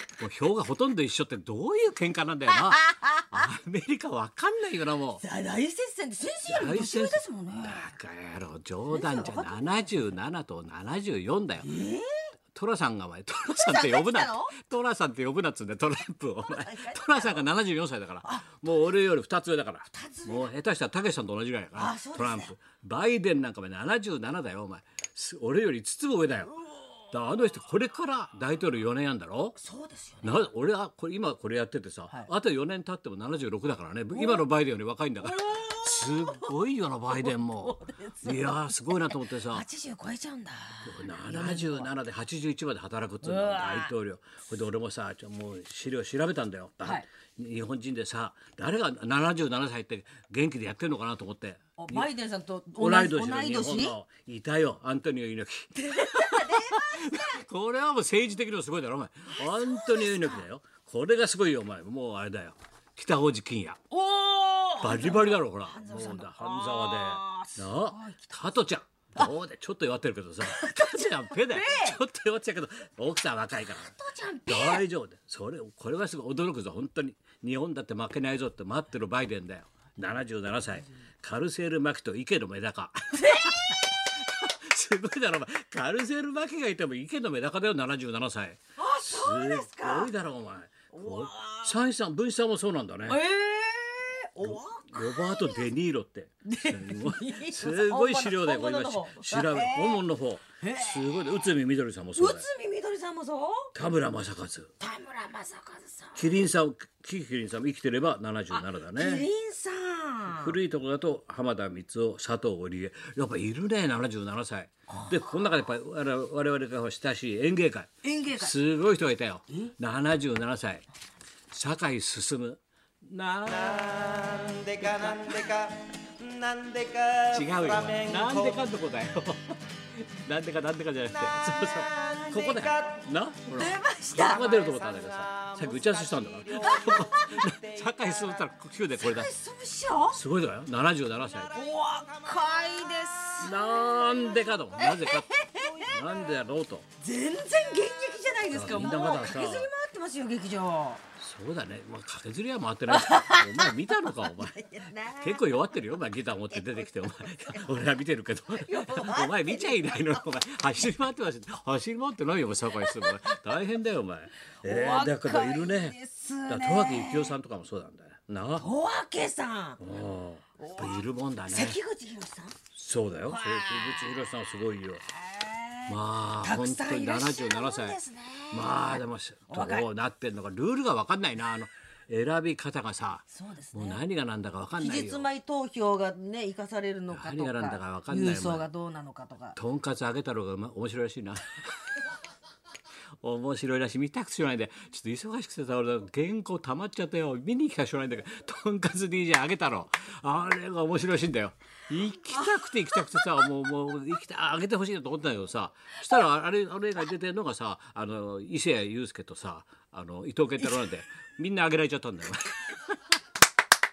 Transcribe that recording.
もう票がほとんど一緒ってどういう喧嘩なんだよ なアメリカわかんないよなもう大接戦って先生よりも年上ですもんねバカ野郎冗談じゃ77と74だよ、トラさんがお前トラさんって呼ぶなってトラさんって呼ぶなっつうんだよトランプをお前トラさんが74歳だからもう俺より2つ上だからもう下手したらたけしさんと同じぐらいだからあそうですトねランプバイデンなんかお前77だよお前す俺より5つも上だよだからあの人これから大統領4年やんだろそうですよねな俺はこれ今これやっててさ、あと4年経っても76だからね今のバイデンより若いんだからすっごいよなバイデンもいやーすごいなと思ってさ80超えちゃうんだ77で81まで働くっていうのうがわ大統領ほいで俺もさちょもう資料調べたんだよ、はい日本人でさ誰が77歳って元気でやってるのかなと思ってあバイデンさんと同同じい年同のい日本年のいたよアントニオ猪 木これはもう政治的にもすごいだろお前アントニオ猪木だよこれがすごいよお前もうあれだよ北大路欣也おーバリバリだろほらも沢さんうだだ半沢であーすごいなあ加トちゃんどうでちょっと弱ってるけ どさ加トちゃんペだよちょっと弱っちゃうけど奥さん若いから父ちゃんペ大丈夫だよそれこれはすごい驚くぞ本当に日本だって負けないぞって待ってるバイデンだよ77歳カルセール・マキと池のメダカすごいだろお前カルセール・マキがいても池のメダカだよ77歳あそうですすかごいだろお前こうサイさん文枝さんもそうなんだねええおわロバート・デ・ニーロってロさんすごい資料だよこれ今本物の方し調べるへー本物の方すごいで内海みどりさんもそうだよ内海みどりさんもそう田村正和田村正和さんキリンさんキキリンさんも生きてれば77だキリねンさん古いとこだと浜田光夫佐藤織江やっぱいるね77歳でこの中でやっぱり我々我々が親しい演芸会演芸会すごい人がいたよ77歳酒井進ななんでかなんでかなんでか違うよ。フラメンコなんでかんとこだよ。 なんでかなんでかじゃなくて、そうそう。ここだよ。な、ほら。出ましたここが出ると思ったんだけどさ、さっき打ち合わせしたんだから。ここ酒井進むったら9でこれだ。そうっしょすごいだよ。77歳。お若いですなんでかと、なぜか。なんでだろうと。全然現役じゃないですかみもんうなまだ駆さけずり回ってますよ劇場そうだね。まあ駆けずりは回ってない。お前見たのかお前。結構弱ってるよ、お前ギター持って出てきて、お前、俺は見てるけど、お前見ちゃいないの、お前、走り回ってます。走り回ってないよ、お前、酒井する大変だよ、お前。えー、だからいるいねで。すねだから、戸脇幸雄さんとかもそうなんだよ。なあ、おわけさんうんやっぱいるもんだね。関口宏さんそうだよ、関口宏さんはすごいよ。まあ、たく本さ当んいにらっ77しゃるもんで歳。すねまあ、でも、若いどうなってんのか、ルールが分かんないな、あの、選び方がさ。そうですもうね何がなんだか分かん期ない日よ。前投票がね生かされるのかと何かがなんだかわかんない郵送がどうなのかとかとんかつ揚げ太郎がうま面白いらしいな面白いらしい見たくてしょうがないんでちょっと忙しくてさ俺原稿溜まっちゃったよ見に行きたくてしょうがないんだけどとんかつ DJ 揚げ太郎あれが面白いらしいんだよ行きたくて行きたくてさもうもう行きたあげてほしいなと思ったんだけどさそしたらあれあれが出てるのがさあの伊勢谷友介とさあの伊藤健太郎なんでみんなあげられちゃったんだよ。